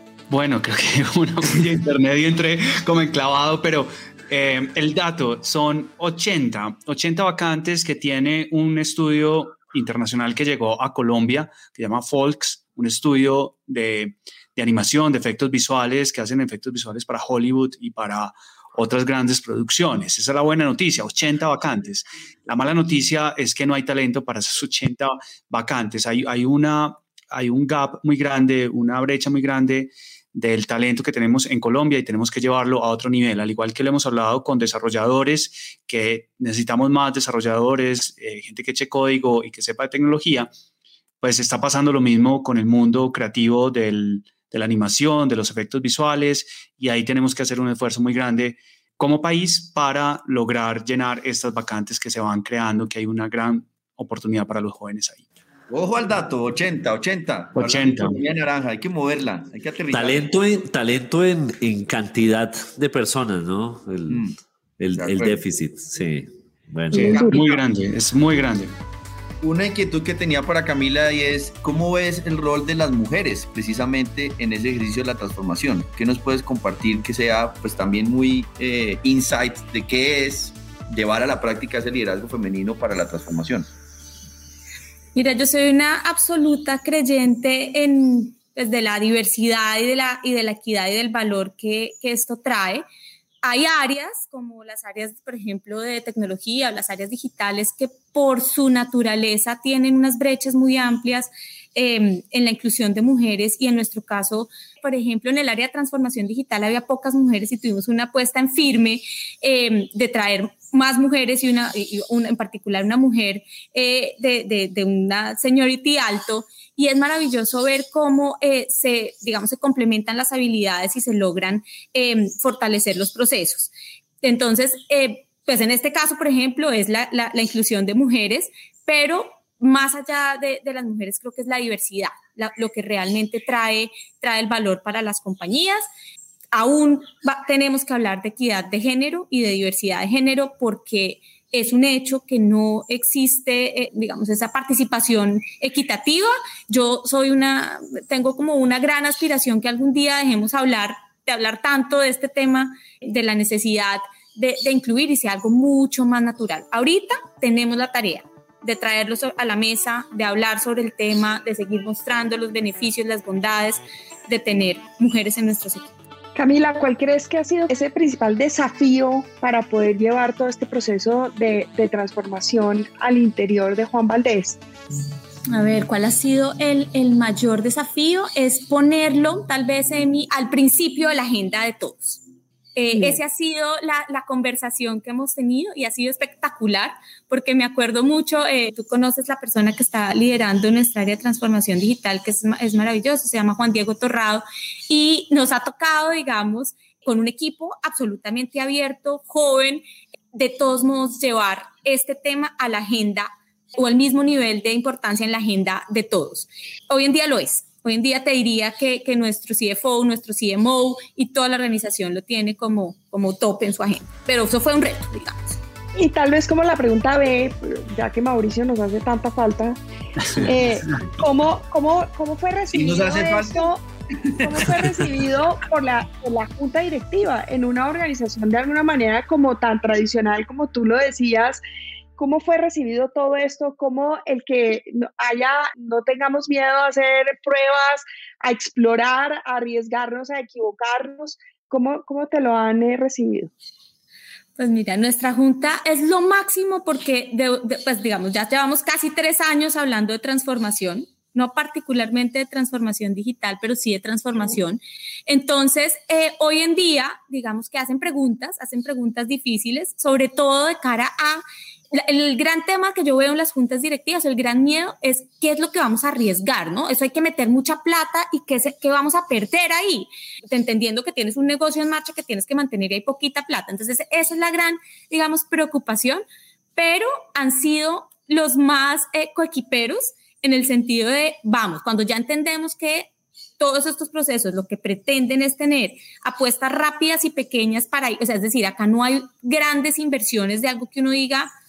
Bueno, creo que una de internet y entré como enclavado, pero eh, el dato son 80, 80 vacantes que tiene un estudio internacional que llegó a Colombia, que se llama Folks, un estudio de, de animación, de efectos visuales, que hacen efectos visuales para Hollywood y para otras grandes producciones. Esa es la buena noticia, 80 vacantes. La mala noticia es que no hay talento para esas 80 vacantes. Hay, hay, una, hay un gap muy grande, una brecha muy grande del talento que tenemos en Colombia y tenemos que llevarlo a otro nivel, al igual que lo hemos hablado con desarrolladores, que necesitamos más desarrolladores, eh, gente que eche código y que sepa de tecnología, pues está pasando lo mismo con el mundo creativo del, de la animación, de los efectos visuales, y ahí tenemos que hacer un esfuerzo muy grande como país para lograr llenar estas vacantes que se van creando, que hay una gran oportunidad para los jóvenes ahí. Ojo al dato, 80, 80. 80. naranja, hay que moverla, hay que aterrizar. Talento en, talento en, en cantidad de personas, ¿no? El, mm, el, el déficit, sí. Bueno. Sí, es muy grande, es muy grande una inquietud que tenía para Camila y es cómo ves el rol de las mujeres precisamente en ese ejercicio de la transformación. ¿Qué nos puedes compartir que sea pues también muy eh, insight de qué es llevar a la práctica ese liderazgo femenino para la transformación? Mira, yo soy una absoluta creyente en pues, la diversidad y de la, y de la equidad y del valor que, que esto trae hay áreas como las áreas, por ejemplo, de tecnología o las áreas digitales que por su naturaleza tienen unas brechas muy amplias eh, en la inclusión de mujeres y en nuestro caso, por ejemplo, en el área de transformación digital había pocas mujeres y tuvimos una apuesta en firme eh, de traer más mujeres y una, en particular una mujer eh, de, una seniority alto y es maravilloso ver cómo eh, se, digamos, se complementan las habilidades y se logran eh, fortalecer los procesos. Entonces, eh, pues en este caso, por ejemplo, es la, la, inclusión de mujeres, pero más allá de, de, las mujeres, creo que es la diversidad, lo que realmente trae, trae el valor para las compañías. Aún tenemos que hablar de equidad de género y de diversidad de género porque es un hecho que no existe, eh, digamos, esa participación equitativa. Yo soy una, tengo como una gran aspiración que algún día dejemos hablar, de hablar tanto de este tema, de la necesidad de, de incluir y sea algo mucho más natural. Ahorita tenemos la tarea de traerlos a la mesa, de hablar sobre el tema, de seguir mostrando los beneficios, las bondades de tener mujeres en nuestros equipos. Camila, ¿cuál crees que ha sido ese principal desafío para poder llevar todo este proceso de, transformación al interior de Juan Valdés? A ver, ¿cuál ha sido el, mayor desafío? Es ponerlo tal vez al principio de la agenda de todos. Eh, esa ha sido la, conversación que hemos tenido y ha sido espectacular porque me acuerdo mucho, eh, tú conoces la persona que está liderando nuestra área de transformación digital, que es, es maravilloso, se llama Juan Diego Torrado, y nos ha tocado, digamos, con un equipo absolutamente abierto, joven, de todos modos llevar este tema a la agenda o al mismo nivel de importancia en la agenda de todos. Hoy en día lo es. Hoy en día te diría que, que, nuestro CFO, nuestro CMO y toda la organización lo tiene como, como top en su agenda. Pero eso fue un reto, digamos. Y tal vez como la pregunta B, ya que Mauricio nos hace tanta falta, eh, ¿cómo, cómo, cómo, fue recibido esto? ¿Cómo fue recibido por la, por la junta directiva en una organización de alguna manera como tan tradicional como tú lo decías? ¿Cómo fue recibido todo esto? ¿Cómo el que haya, no tengamos miedo a hacer pruebas, a explorar, a arriesgarnos, a equivocarnos? ¿Cómo, cómo te lo han eh, recibido? Pues mira, nuestra junta es lo máximo porque, pues digamos, ya llevamos casi tres años hablando de transformación, no particularmente de transformación digital, pero sí de transformación. Entonces, eh, hoy en día, digamos que hacen preguntas, hacen preguntas difíciles, sobre todo de cara a el gran tema que yo veo en las juntas directivas, el gran miedo es qué es lo que vamos a arriesgar, ¿no? Eso hay que meter mucha plata y qué, qué vamos a perder ahí, entendiendo que tienes un negocio en marcha que tienes que mantener ahí poquita plata. Entonces, esa es la gran, digamos, preocupación, pero han sido los más eh, coequiperos en el sentido de, vamos, cuando ya entendemos que todos estos procesos lo que pretenden es tener apuestas rápidas y pequeñas para, o sea, es decir, acá no hay grandes inversiones de algo que uno diga,